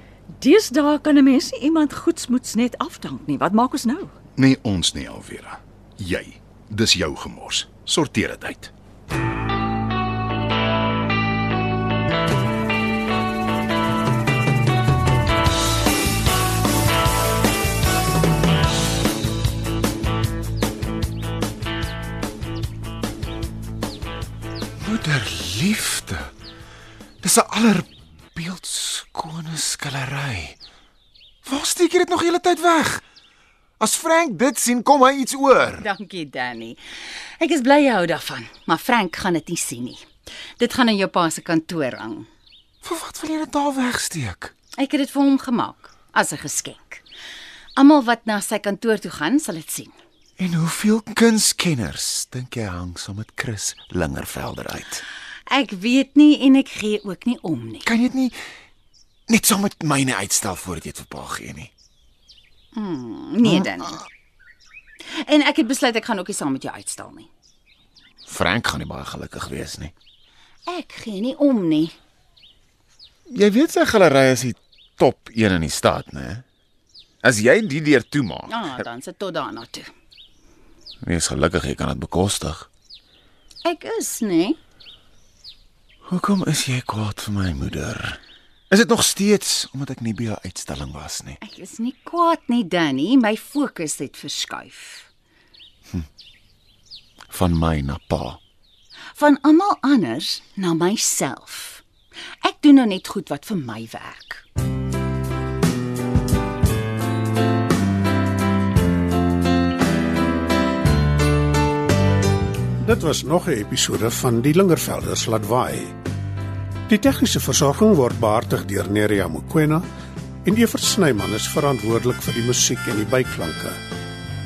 Deesdae kan 'n mens nie iemand goedsmoeds net afdank nie. Wat maak ons nou? Nee, ons nie, Alvera. Jy, dis jou gemors. Sorteer dit uit. Moederliefde. Dis 'n allerbeeldskone skillery. Waar steek jy dit nog hele tyd weg? As Frank dit sien, kom hy iets oor. Dankie Danny. Ek is bly jy hou daarvan, maar Frank gaan dit nie sien nie. Dit gaan in jou pa se kantoor hang. Vir wat wil jy dit daar wegsteek? Ek het dit vir hom gemaak as 'n geskenk. Almal wat na sy kantoor toe gaan, sal dit sien. En hoeveel kunskenners dink jy hang saam met Chris Lingervelder uit? Ek weet nie en ek gee ook nie om nie. Kan jy dit nie net saam met myne uitstel voordat jy dit vir pa gee nie? Nee Danny. En ek het besluit ek gaan ook nie saam met jou uitstal nie. Frank gaan nie baie gelukkig wees nie. Ek gee nie om nie. Jy weet sy galery is die top 1 in die stad, né? As jy die deur toemaak, Ja, ah, dan se tot daarna toe. wees gelukkig jy kan dit bekostig. Ek is, nee. Hoekom is jy kwaad vir my moeder? Is dit nog steeds omdat ek nie by haar uitstalling was nie? Ek is nie kwaad nie, Danny. My fokus het verskuif. Van my na pa. Van almal anders na myself. Ek doen nou net goed wat vir my werk. Dit was nog 'n episode van Die Lingervelders laat waai. Die tegniese versorging word behartig deur Neriya Mukwena en Evert Snyman is verantwoordelik vir die musiek en die byklanke.